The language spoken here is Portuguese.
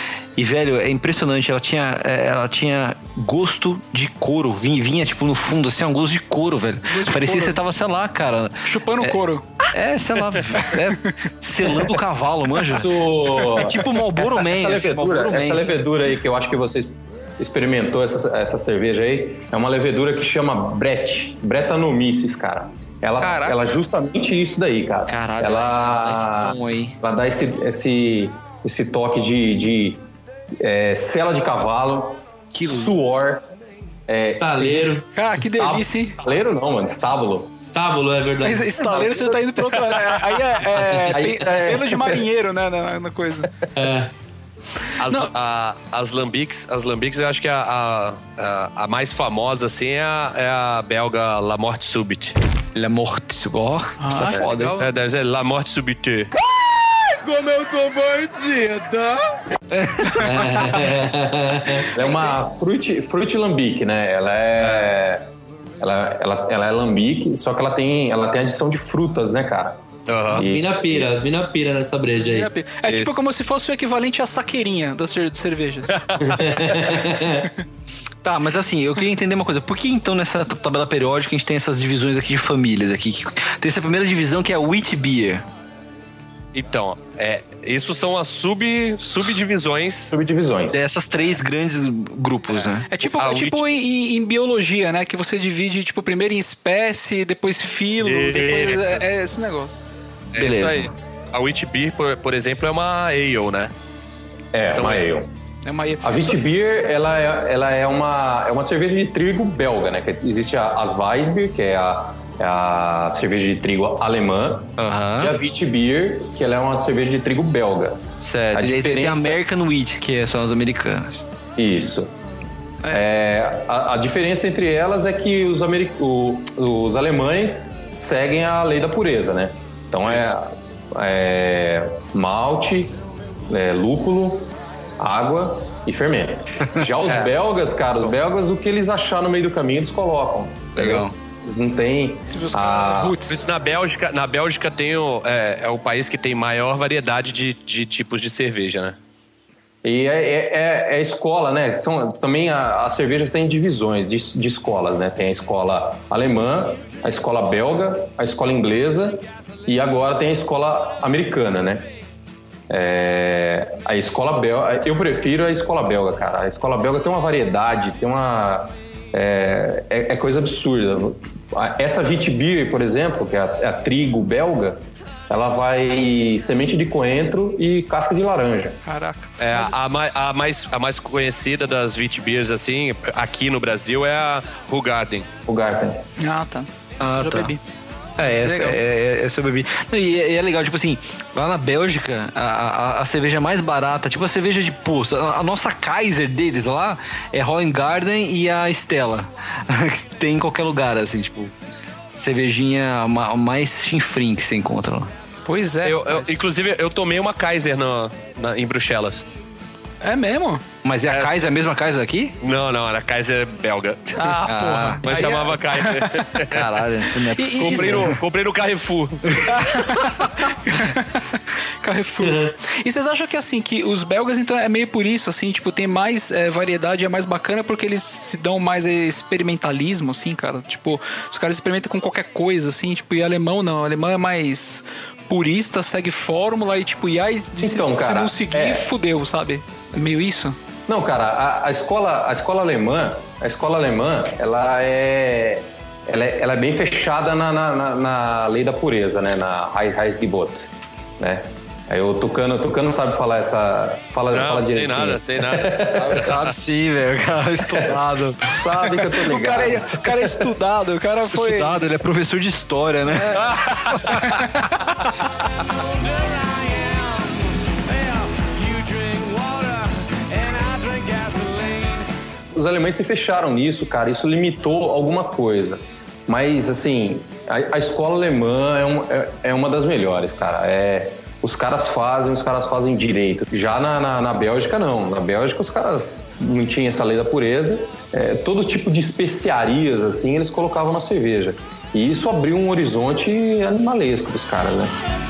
E, velho, é impressionante, ela tinha, é, ela tinha gosto de couro. Vinha, vinha, tipo, no fundo, assim, um gosto de couro, velho. de Parecia que couro. você tava, sei lá, cara. Chupando É, couro. É, sei lá, é, selando o cavalo, manja. Isso... É tipo Marlboro essa, Man, essa levedura, essa Man. levedura aí que eu acho que você experimentou essa, essa cerveja aí é uma levedura que chama Brett, Brettanomyces, cara. Ela, Caraca. ela é justamente isso daí, cara. Caralho, ela, dá esse tom aí. ela dá esse, esse, esse toque de, de, é, sela de cavalo, suor. É, Estaleiro. Cara, que delícia, hein? Estaleiro não, mano, estábulo. Estábulo, é verdade. Mas estaleiro você já tá indo pra outra. é- Aí é, é, Aí pe- é- pelo de marinheiro, né? Na, na coisa. É. As, a- as lambiques, as lambiques, eu acho que a, a, a, mais famosa, assim, é a, é a belga La Morte Subite. La Morte Subite. Isso é foda, hein? É, deve ser La Morte Subite. Como eu tô bandida! Ela é uma fruit, fruit lambique, né? Ela é. Ela, ela, ela é lambique, só que ela tem, ela tem adição de frutas, né, cara? As E- mina pira, as mina pira nessa breja aí. É tipo como se fosse o equivalente à saqueirinha das cervejas. Tá, mas assim, eu queria entender uma coisa. Por que então nessa tabela periódica a gente tem essas divisões aqui de famílias aqui? Tem essa primeira divisão que é a Wheat Beer. Então, é, isso são as sub, subdivisões. Subdivisões. Dessas três grandes grupos, né? É tipo, A é tipo em, em- biologia, né? Que você divide, tipo, primeiro em espécie, depois filo, depois. Isso. É, é esse negócio. É Beleza. isso aí. A Wheat Beer, por, por exemplo, é uma ale, né? É, São uma ale. É uma A Wheat Beer, ela é, ela é, uma, é uma cerveja de trigo belga, né? Que existe a, as Weissbier, que é a, é a cerveja de trigo alemã, Aham. e a Wheat Beer, que ela é uma cerveja de trigo belga. Certo. A e aí tem a diferença- American Wheat, que são as americanas. Isso. É, a, a diferença entre elas é que os, o- os alemães seguem a lei da pureza, né? Então é, é malte, é, lúpulo, água e fermento. Já os belgas, cara, os belgas, o que eles achar no meio do caminho, eles colocam. Legal. Eles não têm a... Na Bélgica, na Bélgica tem o, é, é o país que tem maior variedade de, de tipos de cerveja, né? E é, é, é- é escola, né? São, também a, a cerveja tem divisões de, de escolas, né? Tem a escola alemã, a escola belga, a escola inglesa e agora tem a escola americana, né? É, a escola belga, eu prefiro a escola belga, cara. A escola belga tem uma variedade, tem uma é, é- é coisa absurda. A- Essa Vitibir, por exemplo, que é a, é a trigo belga, ela vai semente de coentro e casca de laranja. Caraca. É, a, mai- a mais, a mais conhecida das Wheat Beers, assim, aqui no Brasil é a Hugarden. O Garten. Ah, tá. Ah, já tá. bebi. É, é, é, essa eu bebi. Não, E, é- e é legal, tipo assim, lá na Bélgica, a, a, a cerveja mais barata, tipo a cerveja de posto, a, a nossa Kaiser deles lá é Holland Garden e a Stella. que tem em qualquer lugar, assim, tipo, cervejinha ma- mais chinfrim que você encontra lá. Pois é. Eu, eu- inclusive, eu tomei uma Kaiser no, na- em Bruxelas. É mesmo? Mas é a Kaiser, a mesma Kaiser aqui? Não, não, era Kaiser belga. Ah, porra. Mas Aí chamava é- Kaiser. Caralho. não é E- e- comprei, isso- no, comprei no Carrefour. Carrefour. e vocês acham que assim, que os belgas então é meio por isso, assim, tipo, tem mais é, variedade, é mais bacana porque eles se dão mais é, experimentalismo, assim, cara? Tipo, os caras experimentam com qualquer coisa, assim, tipo, e alemão não, alemão é mais purista, segue fórmula e tipo, e aí se, Então, se cara, não seguir, é. fudeu, sabe? É meio isso? Não, cara, a, a escola, a escola alemã, a escola alemã, ela é, ela é, ela é bem fechada na, na, na- na lei da pureza, né? Na Heilsgebot, né? Aí o Tucano, Tucano sabe falar essa, fala, fala Não, sei direitinho. nada, sei nada. Sabe sim, velho. Cara, estudado. Sabe que eu tô ligado. O cara, é, o cara é estudado, o cara foi. Estudado, ele é professor de história, né? Os alemães se fecharam nisso, cara. Isso limitou alguma coisa. Mas, assim, a, a escola alemã é, um- é- é uma das melhores, cara. É, os caras fazem, os caras fazem direito. Já na, na, na Bélgica, não. Na Bélgica, os caras não tinham essa lei da pureza. É, todo tipo de especiarias, assim, eles colocavam na cerveja. E isso abriu um horizonte animalesco pros caras, né?